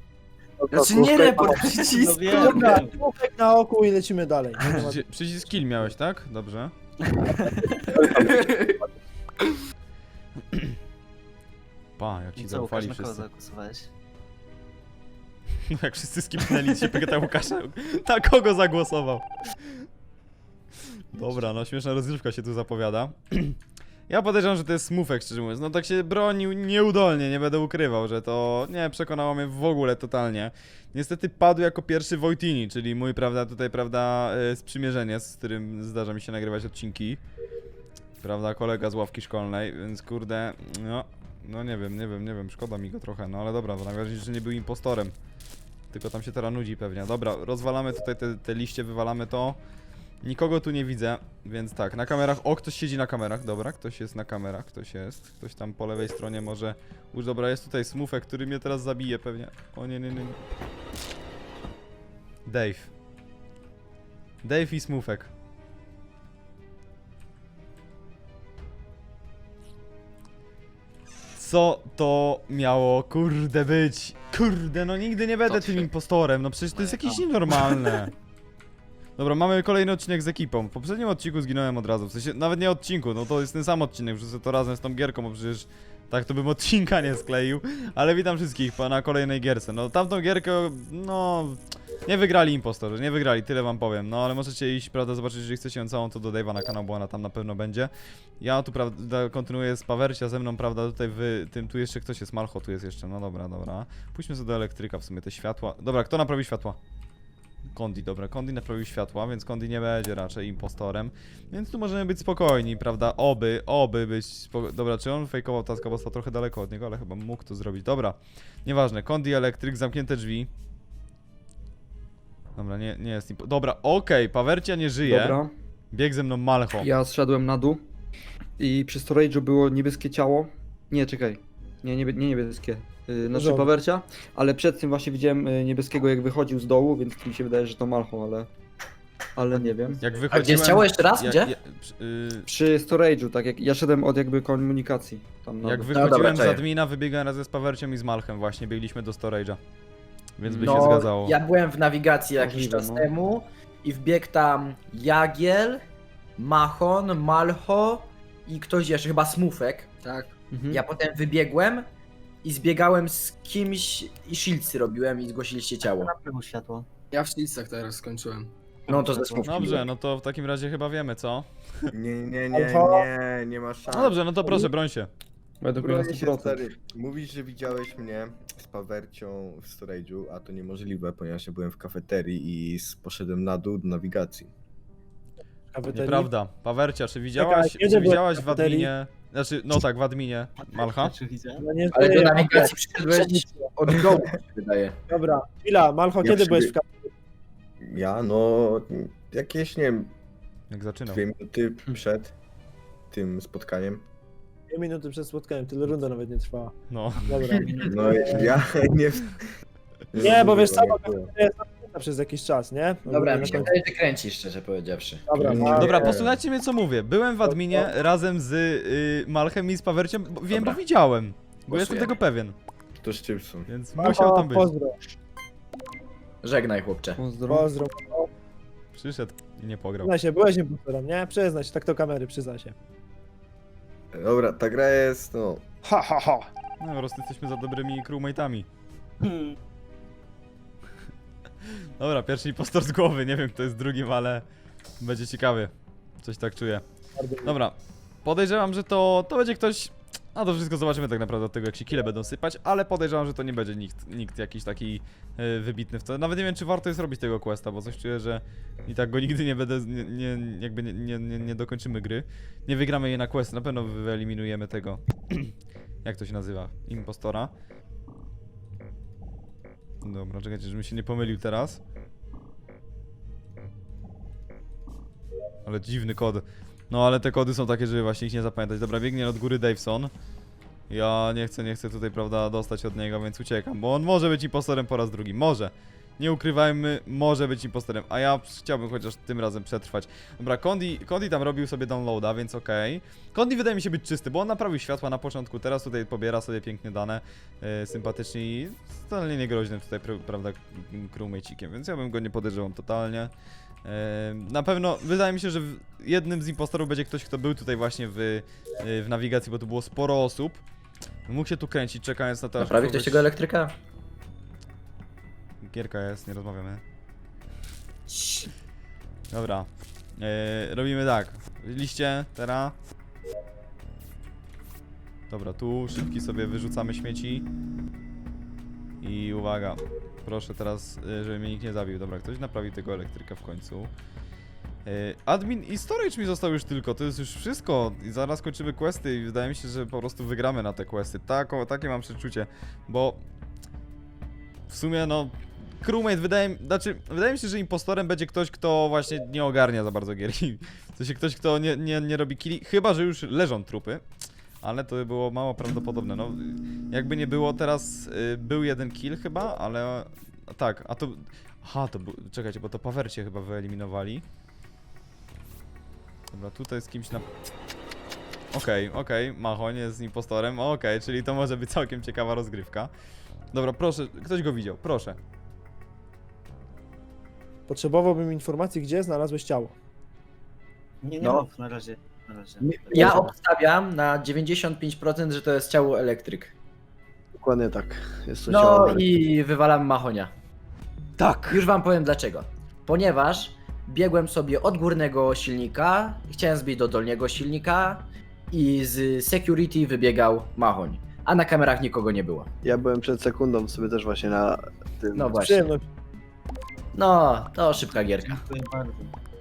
No Znaczy nie report, przycisk, No wiem, kurwa. wiem. Na oku i lecimy dalej. Nie ma- Przycisk kill miałeś, tak? Dobrze. Pa, jak ci co, Łukasz, zaufali na kogo wszyscy. zagłosowałeś? No jak wszyscy skipnęli, się pyta Łukasza, na kogo zagłosował? Dobra, no śmieszna rozgrywka się tu zapowiada. Ja podejrzewam, że to jest smufek, szczerze mówiąc. No tak się bronił nieudolnie, nie będę ukrywał, że to nie przekonało mnie w ogóle totalnie. Niestety padł jako pierwszy Wojtini, czyli mój, prawda, tutaj, prawda, e, sprzymierzenie, z którym zdarza mi się nagrywać odcinki. Prawda, kolega z ławki szkolnej, więc kurde, no, no nie wiem, nie wiem, nie wiem, szkoda mi go trochę, no ale dobra, najważniejsze, że nie był impostorem. Tylko tam się teraz nudzi pewnie. Dobra, rozwalamy tutaj te, te liście, wywalamy to. Nikogo tu nie widzę, więc tak, na kamerach. O, ktoś siedzi na kamerach, dobra, ktoś jest na kamerach, ktoś jest. Ktoś tam po lewej stronie może. Już dobra, jest tutaj smufek, który mnie teraz zabije pewnie. O nie, nie, nie. Dave. Dave i smufek. Co to miało kurde być? Kurde, no nigdy nie będę tym ty? impostorem, no przecież to jest jakieś nienormalne. Dobra, mamy kolejny odcinek z ekipą. W poprzednim odcinku zginąłem od razu, w sensie nawet nie odcinku, no to jest ten sam odcinek, wrzucę to razem z tą gierką, bo przecież tak to bym odcinka nie skleił. Ale witam wszystkich na kolejnej gierce. No tamtą gierkę, no nie wygrali impostorzy, nie wygrali, tyle wam powiem. No ale możecie iść, prawda, zobaczyć, jeżeli chcecie ją całą, to do Dave'a na kanał, bo ona tam na pewno będzie. Ja tu, prawda, kontynuuję z Pawercia ze mną, prawda, tutaj w tym, tu jeszcze ktoś jest, Malcho tu jest jeszcze, no dobra, dobra. Pójdźmy sobie do elektryka w sumie, te światła. Dobra, kto naprawi światła? Kondi, dobra, Kondi naprawił światła, więc Kondi nie będzie raczej impostorem. Więc tu możemy być spokojni, prawda? Oby, oby być. Dobra, czy on fejkował taska, bo stał trochę daleko od niego, ale chyba mógł to zrobić. Dobra, nieważne. Kondi, elektryk, zamknięte drzwi. Dobra, nie, nie jest impo... Dobra, okej, Pawercia nie żyje. Dobra. Bieg ze mną Malcho. Ja zszedłem na dół i przy storage'u było niebieskie ciało. Nie, czekaj. Nie, niebie, nie niebieskie. Yy, znaczy. Pawercia, ale przed tym właśnie widziałem y, niebieskiego jak wychodził z dołu, więc mi się wydaje, że to Malcho, ale... Ale nie wiem. Jak A wychodziłem... gdzie jest ciało jeszcze raz? Gdzie? ja- przy- y, Przy storage'u, tak jak ja szedłem od jakby komunikacji. Tam na Jak dół. wychodziłem dobra, z czaję. admina, wybiegałem razem z Pawerciem i z Malchem właśnie, biegliśmy do storage'a. Więc by się No, zgadzało. ja byłem w nawigacji jakiś Możliwe, czas no. temu i wbiegł tam Jagiel, Machon, Malcho i ktoś jeszcze, chyba Smufek. Tak. Mhm. Ja potem wybiegłem i zbiegałem z kimś i shieldsy robiłem i zgłosiliście ciało. Naprawił światło. Ja w Sznicach teraz skończyłem. No to ze Smufkiem. Dobrze, no to w takim razie chyba wiemy, co? Nie, nie, nie, nie, nie ma szans. No dobrze, no to proszę, broń się. Według mnie na Bronię się, 100%. stary. Mówisz, że widziałeś mnie z Pawercią w storage'u, a to niemożliwe, ponieważ ja byłem w kafeterii i s- poszedłem na dół do nawigacji. Nieprawda. Pawercia, czy widziałaś, kiedy czy byłeś w widziałaś w kafeterii? adminie... Znaczy, no tak, w adminie Malcha? Czy? No nie Ale do żyje, nawigacji przyszedłeś od się wydaje. Dobra, chwila, Malcho, Ja kiedy przyby- byłeś w kafeterii? Ja, no, jakieś, nie wiem, Jak zaczynał. dwie minuty przed tym spotkaniem. Dwie minuty przed spotkaniem, tyle runda nawet nie trwała. No. Dobra. No, ja nie... Nie, bo wiesz, nie sama zamknięta przez jakiś czas, nie? No, Dobra, mi się wydaje, że kręcisz, szczerze powiedziawszy. Dobra, Nie. ma- Dobra, posłuchajcie mnie co mówię. Byłem w adminie razem z y, Malchem i z Pawerciem, bo, wiem, bo Dobra. widziałem. Bo jestem Głosujemy. tego pewien. To Szczypson. Więc Malcho, musiał tam być. Pozdro, Żegnaj, chłopcze. Pozdro. pozdro. Przyszedł i nie pograł. Przyznaj się, byłeś impostorem, nie? Przyznaj się, tak to kamery, przyznaj się. Dobra, ta gra jest, no... Ha, ha, ha. No po prostu jesteśmy za dobrymi crewmate'ami. Hmm. Dobra, pierwszy impostor z głowy, nie wiem kto jest drugim, ale będzie ciekawy. Coś tak czuję. Dobra, podejrzewam, że to, to będzie ktoś... A to wszystko zobaczymy tak naprawdę od tego, jak się kile będą sypać, ale podejrzewam, że to nie będzie nikt, nikt jakiś taki y, wybitny w to. Nawet nie wiem, czy warto jest robić tego questa, bo coś czuję, że i tak go nigdy nie będę, nie, nie, jakby nie, nie, nie, nie dokończymy gry. Nie wygramy jej na quest, na pewno wyeliminujemy tego, jak to się nazywa, impostora. Dobra, czekajcie, żebym się nie pomylił teraz. Ale dziwny kod. No ale te kody są takie, żeby właśnie ich nie zapamiętać. Dobra, biegnie od góry Daveson. Ja nie chcę, nie chcę tutaj, prawda, dostać od niego, więc uciekam, bo on może być impostorem po raz drugi. Może. Nie ukrywajmy, może być impostorem, a ja chciałbym chociaż tym razem przetrwać. Dobra, Kondi, Kondi tam robił sobie downloada, więc okej. Kondi wydaje mi się być czysty, bo on naprawił światła na początku, teraz tutaj pobiera sobie pięknie dane, yy, sympatycznie i totalnie niegroźnym tutaj, pr- prawda, crewmate'ikiem, więc ja bym go nie podejrzewał totalnie. Ehm, Na pewno wydaje mi się, że jednym z impostorów będzie ktoś, kto był tutaj właśnie w, y, w nawigacji, bo tu było sporo osób. Mógł się tu kręcić, czekając na to, Naprawi ktoś kogoś- tego elektryka? Gierka jest, nie rozmawiamy. Dobra. E, robimy tak. Liście, teraz. Dobra, tu szybki sobie wyrzucamy śmieci. I uwaga. Proszę teraz, e, żeby mnie nikt nie zabił. Dobra, ktoś naprawi tego elektryka w końcu. E, admin i storage mi został już tylko, to jest już wszystko. I zaraz kończymy questy i wydaje mi się, że po prostu wygramy na te questy. Tako, takie mam przeczucie, bo w sumie no crewmate wydaje mi, znaczy, wydaje mi się, że impostorem będzie ktoś, kto właśnie nie ogarnia za bardzo gier. W sensie ktoś, kto nie, nie, nie robi killi, chyba, że już leżą trupy. Ale to by było mało prawdopodobne. No, jakby nie było teraz, y, był jeden kill chyba, ale tak, a to, aha, to czekajcie, bo to Pawercie chyba wyeliminowali. Dobra, tutaj z kimś na... Okej, okej, Machoń jest impostorem, okej, czyli to może być całkiem ciekawa rozgrywka. Dobra, proszę, ktoś go widział, proszę. Potrzebowałbym informacji, gdzie znalazłeś ciało. Nie, nie No. mów na razie. Na razie. Ja obstawiam na 95%, że to jest ciało elektryk. Dokładnie tak. Jest to No ciało. i wywalam Machonia. Tak! Już wam powiem dlaczego. Ponieważ biegłem sobie od górnego silnika, chciałem zbić do dolnego silnika i z security wybiegał Machoń. A na kamerach nikogo nie było. Ja byłem przed sekundą sobie też właśnie na tym. No właśnie. Przyjemność. No, to szybka gierka. Dziękuję bardzo.